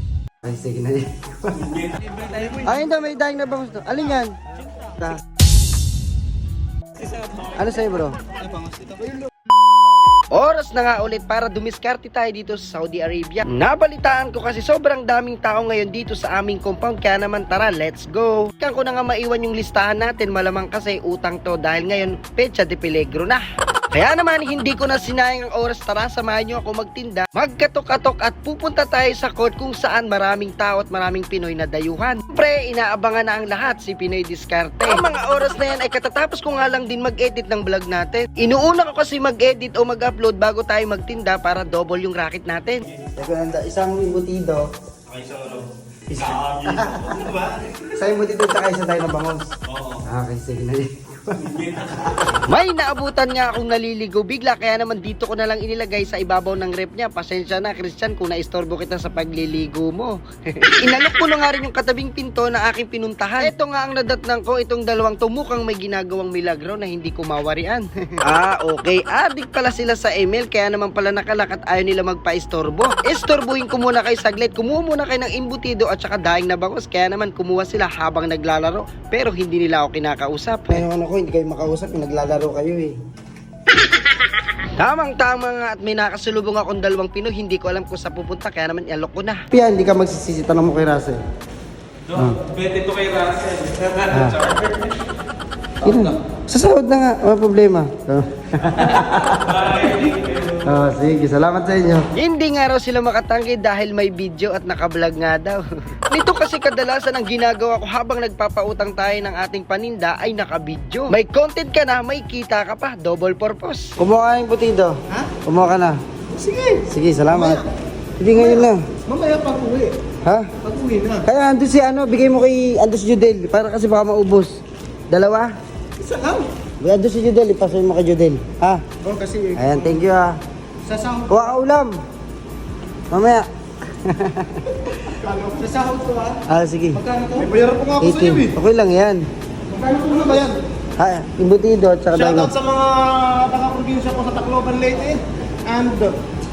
Ay, sige na yun. Ay, hindi, may daing na bangos to. Alin yan? Ta. Ano sa'yo, bro? Oras na nga ulit para dumiskarte tayo dito sa Saudi Arabia. Nabalitaan ko kasi sobrang daming tao ngayon dito sa aming compound kaya naman tara, let's go. Kan ko na nga maiwan yung listahan natin malamang kasi utang to dahil ngayon pecha de peligro na. Kaya naman hindi ko na sinayang ang oras tara samahan nyo ako magtinda. Magkatok-katok at pupunta tayo sa court kung saan maraming tao at maraming Pinoy na dayuhan. Pre, inaabangan na ang lahat si Pinoy Diskarte. Ang mga oras na yan ay katatapos ko nga lang din mag-edit ng vlog natin. Inuuna ko kasi mag-edit o mag-upload bago tayo magtinda para double yung racket natin. Isang imbutido. Okay, solo. Sabi. Ano ba? Isang imbutido tsaka isa tayo na bangos. Oo. Okay, sige na May naabutan nga akong naliligo bigla kaya naman dito ko na lang inilagay sa ibabaw ng rep niya. Pasensya na Christian kung naistorbo kita sa pagliligo mo. Inalok ko na nga rin yung katabing pinto na aking pinuntahan. Ito nga ang nadatnang ko itong dalawang to mukhang may ginagawang milagro na hindi ko mawarian. ah, okay. Adik pala sila sa email kaya naman pala nakalak at ayaw nila magpa-istorbo. Istorbuhin ko muna kay saglit. Kumuha muna kayo ng imbutido at saka daing na bangos. Kaya naman kumuha sila habang naglalaro. Pero hindi nila ako kinakausap. Ayun ako, hindi kayo makausap. Naglalaro kayo eh. Tamang tama nga at may nakasulubong akong dalawang Pinoy. Hindi ko alam kung sa pupunta kaya naman ialok ko na. Pia, hindi ka magsisisi. Tanong mo kay Russell. Do, bete to kay Russell. Yun. Sa sahod na nga, wala problema. Oh, sige, salamat sa inyo. Hindi nga raw sila makatanggi dahil may video at nakablog nga daw. Nito kasi kadalasan ang ginagawa ko habang nagpapautang tayo ng ating paninda ay nakabidyo. May content ka na, may kita ka pa. Double purpose. Kumuha ka ng butido. Ha? Kumuha ka na. Sige, Sige, salamat. Hindi ngayon lang. mamaya pag uwi. Ha? Pag uwi na. Kaya ando si ano, bigay mo kay ando si Judel para kasi baka maubos. Dalawa? Isa lang. May ando si Judel, ipasuin mo kay Judel. Ha? Oh, kasi Ayan, thank you ha. sa sahod, Kuha ka ulam. Mamaya. sa sahod ko ha. Ah, sige. Magkano to? May bayaran po nga ako sa iyo eh. 18. Okay lang yan. Magkano po na ba yan? Ha, imbutido at saka Shoutout dagat. sa mga taga-probinsya ko sa Tacloban Leyte. And